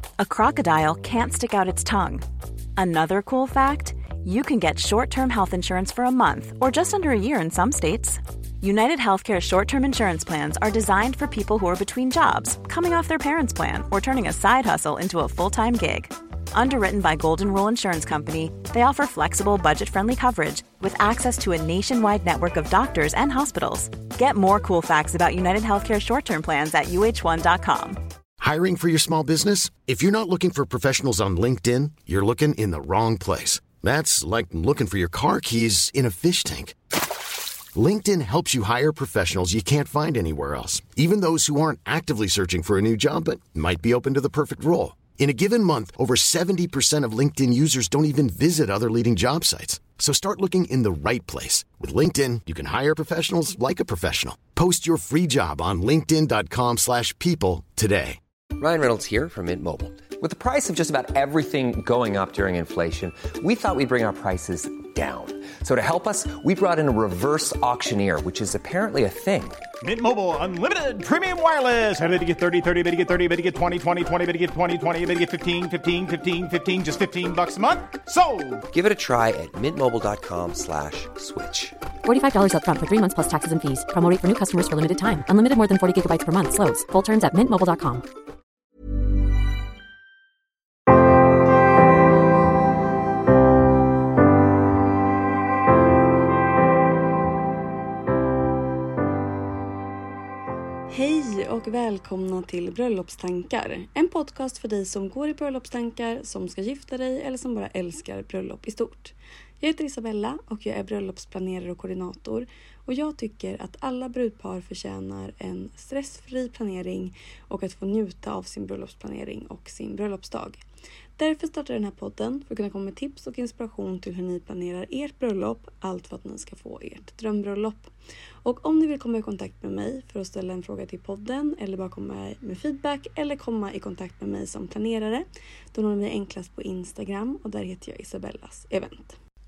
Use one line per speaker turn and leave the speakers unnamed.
a crocodile can't stick out its tongue. Another cool fact you can get short term health insurance for a month or just under a year in some states. United Healthcare short term insurance plans are designed for people who are between jobs, coming off their parents' plan, or turning a side hustle into a full time gig. Underwritten by Golden Rule Insurance Company, they offer flexible, budget friendly coverage with access to a nationwide network of doctors and hospitals. Get more cool facts about United Healthcare short term plans at uh1.com.
Hiring for your small business? If you're not looking for professionals on LinkedIn, you're looking in the wrong place. That's like looking for your car keys in a fish tank. LinkedIn helps you hire professionals you can't find anywhere else, even those who aren't actively searching for a new job but might be open to the perfect role. In a given month, over 70% of LinkedIn users don't even visit other leading job sites. So start looking in the right place. With LinkedIn, you can hire professionals like a professional. Post your free job on linkedin.com slash people today.
Ryan Reynolds here from Mint Mobile. With the price of just about everything going up during inflation, we thought we'd bring our prices down. So to help us, we brought in a reverse auctioneer, which is apparently a thing.
Mint Mobile unlimited premium wireless. Have to get 30, 30, bit to get 30, bit to get 20, 20, 20, bit to get 20, 20, bit to get 15, 15, 15, 15 just 15 bucks a month. So,
Give it a try at mintmobile.com slash switch.
$45 upfront for three months plus taxes and fees. Promo rate for new customers for limited time. Unlimited more than 40 gigabytes per month. Slows. Full terms at mintmobile.com.
och välkomna till Bröllopstankar. En podcast för dig som går i bröllopstankar, som ska gifta dig eller som bara älskar bröllop i stort. Jag heter Isabella och jag är bröllopsplanerare och koordinator och jag tycker att alla brudpar förtjänar en stressfri planering och att få njuta av sin bröllopsplanering och sin bröllopsdag. Därför startar jag den här podden för att kunna komma med tips och inspiration till hur ni planerar ert bröllop. Allt för att ni ska få ert drömbröllop. Och om ni vill komma i kontakt med mig för att ställa en fråga till podden eller bara komma med feedback eller komma i kontakt med mig som planerare. Då når ni mig enklast på Instagram och där heter jag Isabellas event.